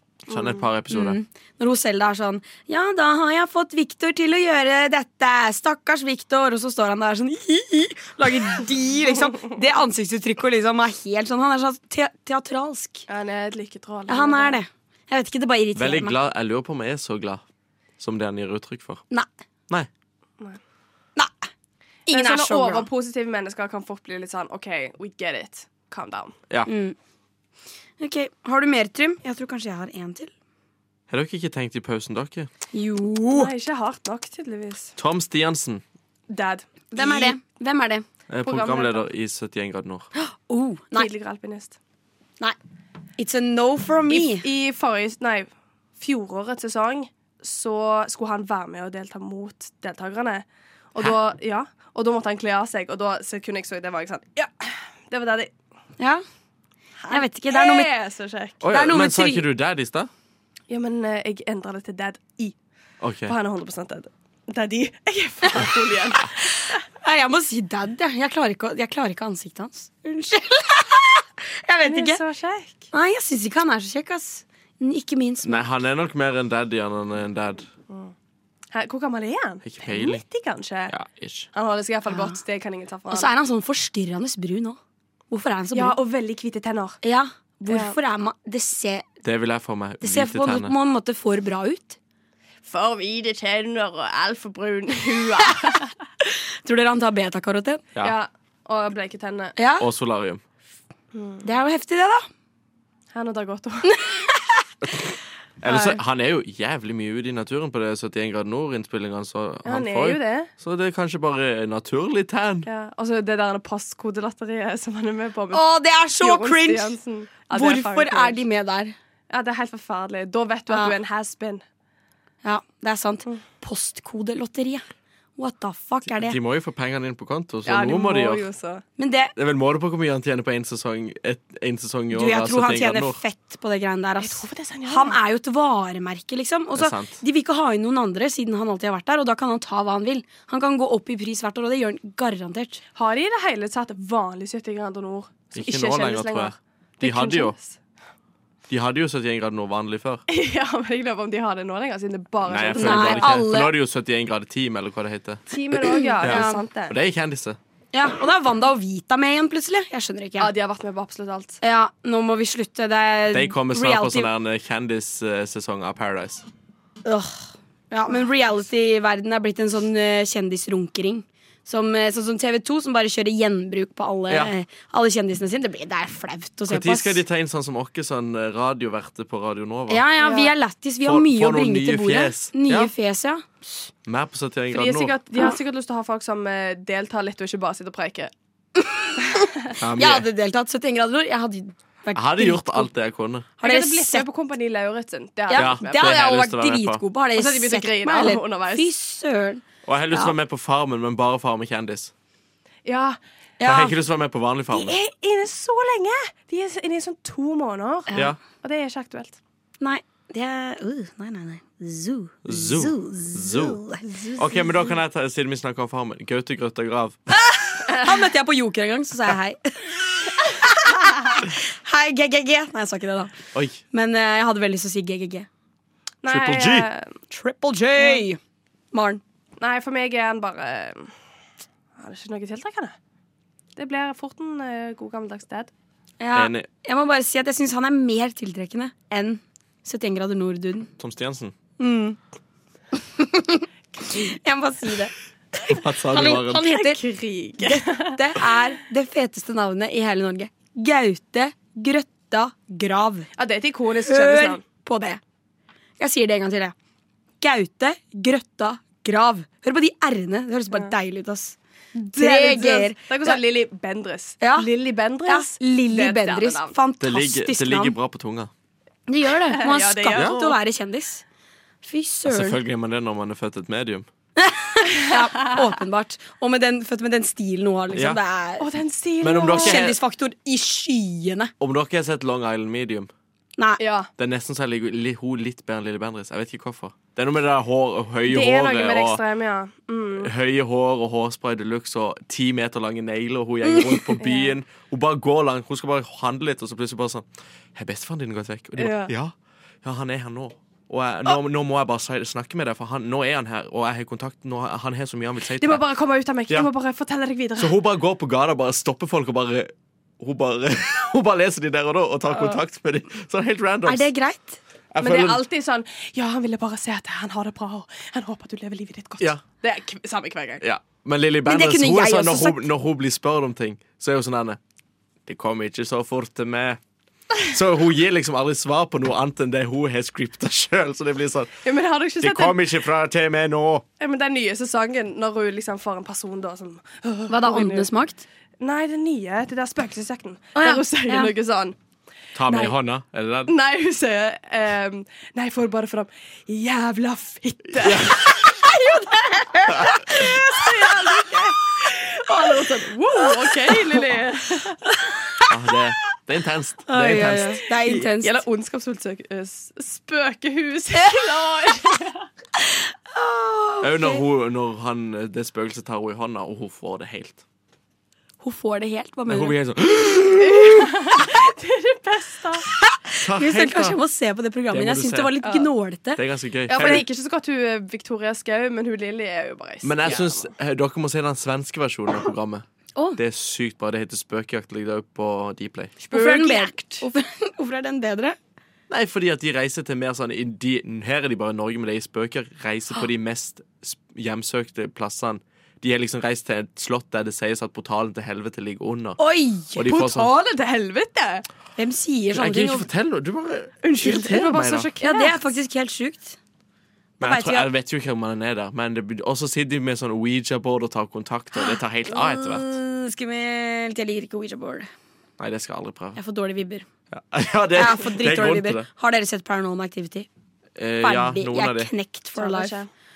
Sånn et par episoder. Mm. Når hun Selda er sånn Ja, da har jeg fått Victor til å gjøre dette. Stakkars Victor. Og så står han der sånn hi, hi, Lager de, liksom. Det ansiktsuttrykket og liksom er helt sånn Han er sånn te teatralsk. Han er et lykketrål. Ja, han er det. Jeg vet ikke, det bare irriterer Veldig meg. glad. Jeg lurer på om jeg er så glad som det han gir uttrykk for. Nei. Nei. Nei. Ingen er så glad. overpositive mennesker kan fort bli litt sånn OK, we get it. Calm down. Ja. Ok, Har du mer, Trym? Jeg tror kanskje jeg har en til. Har dere ikke tenkt i pausen, dere? Jo. Nei, ikke hardt nok, tydeligvis. Tom Stiansen, Dad. Hvem er det? Hvem er det? eh, programleder i 71 grader nord. Oh, nei. Tidligere alpinist. nei. It's a no from I, me. I forrige Nei, fjorårets sesong så skulle han være med og delta mot deltakerne. Og da, ja, og da måtte han kle av seg, og da sekundet jeg så det, var jeg sånn Ja, det var daddy. Ja. Jeg vet ikke. Det er noe med så kjekk. Oi, Det er noe men med sa tri- ikke du dad i stad? Ja, men eh, jeg endra det til dad i. OK. For han er 100 dad. Daddy. Jeg er faen full igjen. Nei, Jeg må si dad, jeg. Jeg klarer ikke, å- jeg klarer ikke ansiktet hans. Unnskyld. Jeg vet Han er ikke. så kjekk. Nei, jeg syns ikke han er så kjekk, ass. Ikke minst. Nei, han er nok mer en daddy enn han er en dad. Hæ, Hvor gammel er han? Ikke peiling. 90, kanskje? Ja, ish. Han holder seg iallfall godt. Det kan ingen ta fra Og så ham. er han sånn forstyrrende brun òg. Hvorfor er han så Ja, brun? og veldig hvite tenner. Ja, hvorfor er man Det ser, Det vil jeg for meg. det ser Hvite på en tenner. måte for bra ut. For hvite tenner og altfor brun hue. Tror dere han tar betakaroten? Ja. ja. Og bleke tenner. Ja, Og solarium. det er jo heftig, det, da. Han har godt ord. Eller så, han er jo jævlig mye ute i naturen på det 71 grader nord-innspillingene, så han, Han er får jo jo det. Så det er kanskje bare naturlig tan. Ja. Altså det der postkodelatteriet som han er med på. med Å, det er så Jorunn cringe! Stiansen. Ja, det er faen Hvorfor cringe. er de med der? Ja, det er helt forferdelig. Da vet du at Ja. du er en has-been. Ja, det er sant. Mm. Postkodelotteriet. What the fuck er det? De må jo få pengene inn på konto, så Ja, du noe må de gjøre. jo så. Men det Det er vel måte på hvor mye han tjener på én sesong, et, en sesong i du, året. jeg tror han 71 grader tjener nord. fett på det greiene der. Jeg Ass. tror det er sånn, ja. Han er jo et varemerke, liksom. Og Det så, er sant. de vil ikke ha inn noen andre, siden han alltid har vært der. Og da kan han ta hva han vil. Han kan gå opp i pris hvert år, og det gjør han garantert. Har de i det hele tatt vanlig 70 grader nord? Som ikke, Ikke er nå kjendis lenger, tror jeg. De hadde jo, de hadde jo 71 grader nord vanlig før. Ja, men jeg lurer på om de har det nå lenger, siden det er sånn bare Nei, jeg kjendis. føler Nei, bare ikke. alle- For nå er det jo 71 grader team, eller hva det heter. Teamet også, ja. Det Ja. er sant, Og det. det er kjendiser. Ja, Og da er Wanda og Vita med igjen, plutselig. Jeg skjønner ikke. Ja, Ja, de har vært med på absolutt alt. nå må vi slutte. Det er De kommer snart på reality- sånn der kjendissesong av Paradise. Åh. Ja, men reality-verdenen er blitt en sånn eh, kjendisrunkering. Som, eh, sånn som TV2, som bare kjører gjenbruk på alle, Ja. eh, alle kjendisene sine. Det, blir, det er flaut å se på. Når ass. skal de ta inn sånn som oss, sånn radioverte på Radio Nova? Ja, ja, vi er lættis. Vi har Få- mye få å noen bringe til nye bordet. fjes. Nye Ja. fjes, ja. Mer på 71 For de, er grader nord. sikkert, de har sikkert lyst til å ha folk som eh, deltar litt, og ikke bare sitter og preiker. Ja, mye. Jeg hadde deltatt 71 grader nord. Jeg hadde Jeg vært hadde gjort dritgod. alt det jeg kunne. Har Jeg dere hadde blitt sett med på Kompani Lauritzen. ja, Det hadde jeg vært med det på. har hadde jeg jeg jo lyst vært til å være med på. dritgod på. Har Og så dere hadde de begynt å sett grine meg, eller? underveis. Fy søren. Og jeg har lyst til å være med på Farmen, men bare Farmen kjendis. Ja. Jeg Ja. har ikke lyst til å være med på vanlig De Farmen. er inne så lenge! De er inne i sånn to måneder. Ja. Og det er ikke aktuelt. Nei. Det er uh, Nei, nei, nei. Zoo. Zoo. Zoo. OK, men da kan jeg ta Siden vi snakker om Farmen. Gaute Grøtta Grav. Han møtte jeg på Joker en gang, så sa jeg hei. hei, GGG. Nei, jeg sa ikke det, da. Oi. Men eh, jeg hadde veldig lyst til å si GGG. Nei, Triple G. eh, Triple J! Mm. Maren. Nei, for meg er han bare Han er ikke noe tiltrekkende. Det blir fort en eh, god gammeldags dad. Ja, Enig. jeg må bare si at jeg syns han er mer tiltrekkende enn 71 grader nord-duden. Tom Stiansen. Jeg må bare si det. Hva sa du, Han, Maren? han heter Dette er det feteste navnet i hele Norge. Gaute Grøtta Grav. Ja, det er et ikonisk Hør kjendisnavn. på det. Jeg sier det en gang til, jeg. Gaute Grøtta Grav. Hør på de r-ene. Det høres bare deilig ut, ass. Tre g-er. Det er ikke sånn Lilly Bendriss. Ja. Lilly Ja, Bendriss. Det Lilly er et Bendriss. stjernenavn. Det ligger, Fantastisk det ligger navn. bra på tunga. Det gjør det. Man Ja, er det gjør skapt det. til å være kjendis. Fy søren. Selvfølgelig er man det når man er født et medium. Ja, åpenbart. Og med den, født med den stilen hun har, liksom. Ja. Å, Det den stilen! Men om da- dere, er kjendisfaktor i skyene. om dere har sett Long Island Medium Nei. Ja. Det er nesten så jeg liker li- hun litt bedre enn Lille Bendriss. Jeg vet ikke hvorfor. Det er noe med det der hår, høye Det er noe med det håret og ekstreme, ja. Mm. høye hår og hårspray de luxe og ti meter lange negler. Hun går rundt på byen. Hun bare går langt. Hun skal bare handle litt, og så plutselig bare sånn Har bestefaren din gått vekk? Og de bare, ja. ja, han er her nå. Og jeg, nå, nå må jeg bare si- snakke med deg, for han, nå er han her, og jeg har kontakt nå, Han har så mye han vil si Det til må meg. bare komme ut av meg. Ja. Jeg må bare fortelle deg videre. Så hun bare går på gata og bare stopper folk og bare Hun bare, hun bare leser de der og da og tar kontakt med de. Sånn helt random. Er det greit? Jeg Men det er føler- alltid sånn Ja, han ville bare se at han har det bra, og han håper at du lever livet ditt godt. Ja. Det er kv samme hver gang. Ja. Men Lilly det Bendriss, kunne hun er jeg sånn, når, også hun- sagt. når hun blir spurt om ting, så er hun sånn henne Det kommer ikke så fort til meg. Så hun gir liksom aldri svar på noe annet enn det hun har scripta sjøl. Så det blir sånn Ja, men har du ikke Det sett den, kom ikke fra til meg nå. ja, men den nye sesongen, når hun liksom får en person da som Hva da, åndenes makt? Nei, det nye. Det der spøkelsessekten. Å, ja. Der hun sier Ja. noe sånn Ta meg i hånda. Er det den? Nei, hun sier ehm, Nei, jeg får bare fram Jævla fitte! Er jo det! Så jævlig gøy. Og alle var sånn Wow, OK, Lilly. Ja, Ah, det, det er intenst. Det er Oi, oi, intenst. oi. Det er intenst. Gjelder ondskapsfullt søk- eh, s- spøkehus. Klar. Au, Når, hun, når han, det spøkelset tar henne i hånda, og hun får det helt. Hun får det helt. Hva Hun mener du? blir helt sånn Ta Vi helt kanskje jeg av. må se på det Det programmet. må Jeg du syns se. det var litt Ja. gnålete. Det er ganske gøy. Ja, for Jeg liker ikke så godt hun eh, Victoria Skau, men hun Lilly er jo bare Men jeg syns eh, dere må se den svenske versjonen av programmet. Å. Det er sykt bra. Det heter Spøkejakt. Ligger det også på Dplay. Hvorfor er den bedre? Hvorfor, hvorfor er den bedre? Nei, fordi at de reiser til mer sånn i de, Her er de bare i Norge, men de er i spøker. Reiser på de mest sp- hjemsøkte plassene. De er liksom reist til et slott der det sies at portalen til helvete ligger under. Oi! Og de får sånn til helvete! Hvem sier Jeg sånne kan ting? ikke fortelle noe. Du bare Unnskyld. Jeg irriterer var meg, bare da. så Ja, sjokkert. det er faktisk helt sjukt. Men jeg, vet tror, vi at- jeg vet jo ikke om han er der. Men det, blir- også sitter de med sånn Ouija-board og tar kontakt, og det tar helt av etter hvert. Mm, Skummelt. Jeg liker ikke Ouija board. Nei, det skal jeg aldri prøve. Jeg får dårlige vibber. Ja, det, Jeg har fått det er dritdårlige grunnen til vibber. det. Har dere sett Paranormal Activity? Eh, ja, Ferdig. noen jeg av de. er knekt for Tar det life.